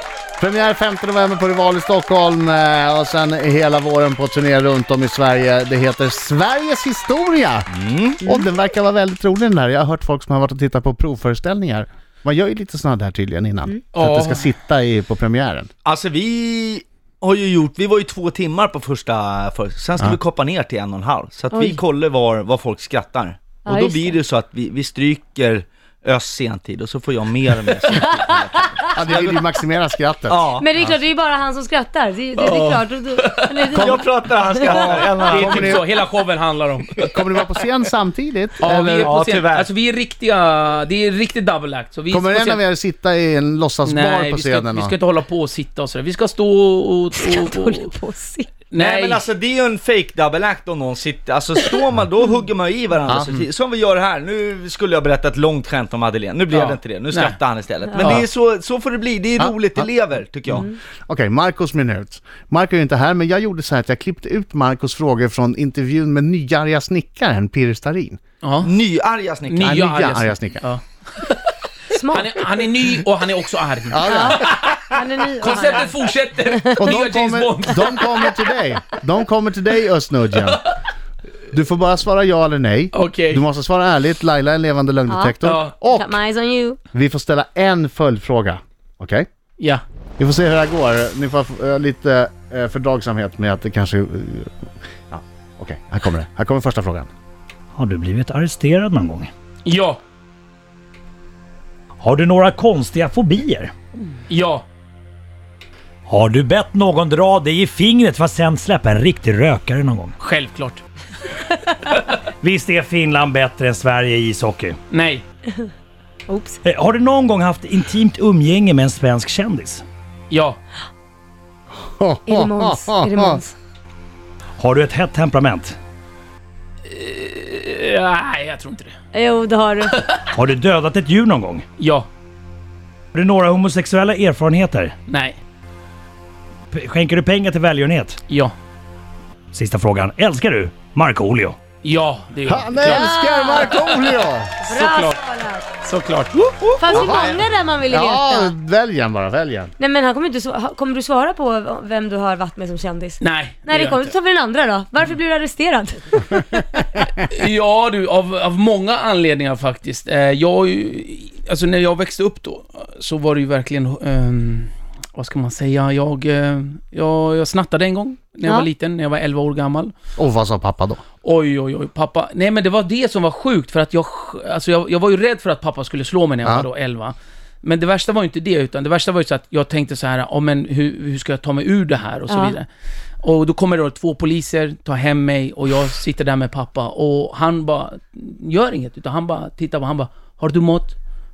Premiär 5 november på Rival i Stockholm eh, och sen hela våren på turné runt om i Sverige. Det heter Sveriges historia. Mm. Och den verkar vara väldigt rolig den här. Jag har hört folk som har varit och tittat på provföreställningar. Man gör ju lite sådana där tydligen innan. För att det ska Ja. sitta i, på premiären. Alltså vi har ju gjort, vi var ju två timmar på första för, sen ska vi koppa ner till en och en halv. Så att vi Oj. kollar var, var folk skrattar. Ja, och då just blir det. det ju så att vi, vi stryker Ös sentid och så får jag mer och mer sentid. Ja, det vill ju maximera skrattet. Ja. Men det är klart, det är ju bara han som skrattar. Det, det, det är klart. Du- du- eller det- Jag pratar, han ska ha en och en Det är halv. typ så, hela showen handlar om. Kommer du vara på scen samtidigt? Ja, vi Eller är på Ja, scen. tyvärr. Alltså vi är riktiga, det är riktigt double act. Så vi är kommer på en scen- av er sitta i en låtsasbar Nej, på vi ska, scenen? vi och- ska inte hålla på och sitta och sådär. Vi ska stå och... och, och, och håller på att se. Nej men alltså det är ju en fake double act om någon sitter, alltså står man då hugger man i varandra så tid. Som vi gör här, nu skulle jag berätta ett långt skämt om Madeleine, nu blev Ja. det inte det, nu Nej. skrattar han istället. Men det är så, så får det bli, det är Ja. roligt, det Ja. lever tycker jag. Mm. Okej, Marcos minut. Marco är ju inte här, men jag gjorde så här att jag klippte ut Marcos frågor från intervjun med nyarga snickaren Pirre Starin. Ja. Nyarga snickare. Nya, nya arga, arga snickare. snickare. Ja. Smart. Han, är, han är ny och han är också arg. Han är ny och han är- Konceptet fortsätter! Och Nya de James Bond. kommer, de kommer till dig. De kommer till dig, Östnudgen. Du får bara svara ja eller nej. Okej. Du måste svara ärligt. Laila är en levande lögndetektor. Ja. Och Got my eyes on you. vi får ställa en följdfråga. Okej? Ja. Vi får se hur det här går. Ni får eh, lite eh, fördragsamhet med att det kanske... eh, ja, okej. Här kommer det. Här kommer första frågan. Har du blivit arresterad någon gång? Ja. Har du några konstiga fobier? Ja. Har du bett någon dra dig i fingret för att sen släppa en riktig rökare någon gång? Självklart. Visst är Finland bättre än Sverige i ishockey? Nej. Oops. Eh, Har du någon gång haft intimt umgänge med en svensk kändis? Ja. Är Ah, det Måns? Är det Måns? Har du ett hett temperament? Eh, Nej, jag tror inte det. Jo, det har du. Har du dödat ett djur någon gång? Ja. Har du några homosexuella erfarenheter? Nej. P- skänker du pengar till välgörenhet? Ja. Sista frågan. Älskar du Markoolio? Ja, det är Han älskar Markoolio! Bra Såklart. svarat. Såklart. Fanns ju många där man ville Ja, veta. välj en bara, välj en. Nej men han kommer, inte svara, kommer du svara på vem du har varit med som kändis? Nej, Nej det gör jag kommer, då inte. tar vi den andra då. Varför blir du arresterad? Ja du, av, av många anledningar faktiskt. Eh, Jag, har ju- alltså när jag växte upp då, så var det ju verkligen, ehm, vad ska man säga, jag, eh, jag, jag snattade en gång när jag Ja. var liten, när jag var 11 år gammal. Och vad sa pappa då? Oj, oj, oj, pappa. Nej men det var det som var sjukt för att jag, alltså jag, jag var ju rädd för att pappa skulle slå mig när jag Ja. var då 11. Men det värsta var ju inte det, utan det värsta var ju så att jag tänkte så här, oh, men hur, hur ska jag ta mig ur det här och så Ja. vidare. Och då kommer det då två poliser, tar hem mig och jag sitter där med pappa och han bara gör inget, utan han bara tittar på, han bara, har du mat?